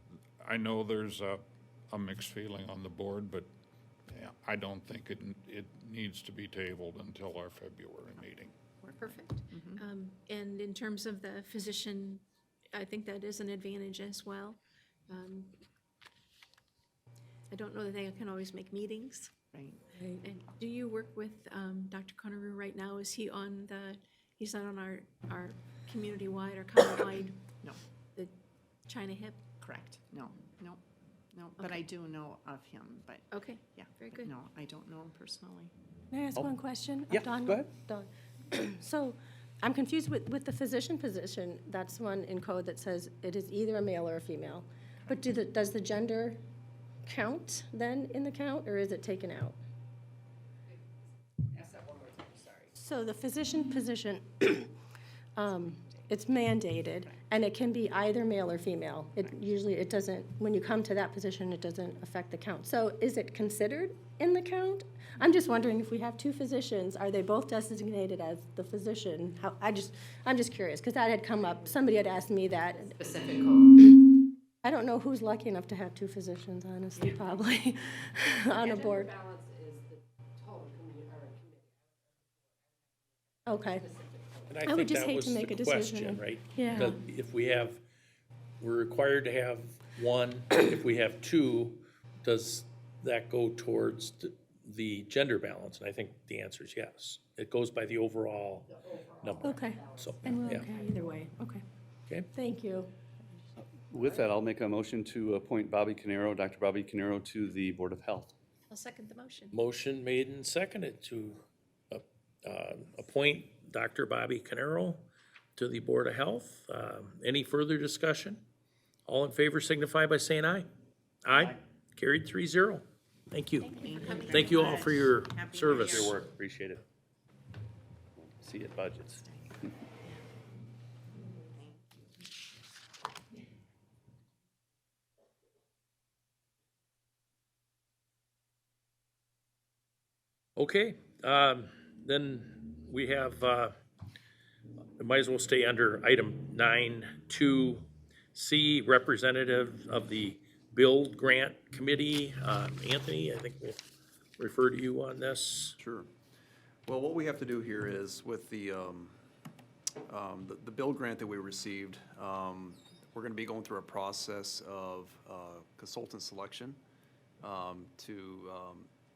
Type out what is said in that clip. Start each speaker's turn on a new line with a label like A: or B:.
A: I know there's a, a mixed feeling on the board, but yeah, I don't think it, it needs to be tabled until our February meeting.
B: Perfect.
C: Mm-hmm.
B: Um, And in terms of the physician, I think that is an advantage as well. Um, I don't know that they can always make meetings.
D: Right.
B: And do you work with um, Dr. Conneru right now? Is he on the, he's not on our, our community-wide or county-wide,
D: No,
B: the China hip?
D: correct. No, no, no. But I do know of him, but
B: Okay,
D: yeah.
B: Very
D: but
B: good.
D: No, I don't know him personally.
C: May I ask one question? of
E: Oh. yeah,
C: Dawn?
E: go ahead.
C: Dawn. So I'm confused with, with the physician position. That's the one in code that says it is either a male or a female. But do the, does the gender count then in the count, or is it taken out? So the physician position, um, it's mandated, and it can be either male or female. It usually, it doesn't, when you come to that position, it doesn't affect the count. So is it considered in the count? I'm just wondering if we have two physicians, are they both designated as the physician? How, I just, I'm just curious, because that had come up, somebody had asked me that.
F: specific code.
C: I don't know who's lucky enough to have two physicians, honestly, probably, on a board.
F: Gender balance is the total committee, or committee.
C: Okay,
E: And
C: I would
E: think
C: just
E: that
C: hate to
E: was the
C: make a
E: question,
C: decision.
E: Right?
C: Yeah.
E: That If we have, we're required to have one, if we have two, does that go towards th- the gender balance? And I think the answer is yes. It goes by the overall number,
C: okay.
E: so,
C: And we're
E: yeah.
C: okay either way, okay.
E: Okay.
C: Thank you.
G: With that, I'll make a motion to appoint Bobby Canaro, Dr. Bobby Canaro, to the Board of Health.
B: I'll second the motion.
E: Motion made and seconded to uh, uh, appoint Dr. Bobby Canaro to the Board of Health. Um, Any further discussion? All in favor signify by saying aye. Aye. Carried three zero. Thank you. Thank you all for your service.
G: Your work, appreciate it. See you at budgets.
E: Okay, um, then we have, uh, might as well stay under item nine two C, representative of the Build Grant Committee. Um, Anthony, I think we'll refer to you on this.
H: Sure. Well, what we have to do here is with the, um, um, the- the bill grant that we received, um, we're gonna be going through a process of uh, consultant selection um, to um,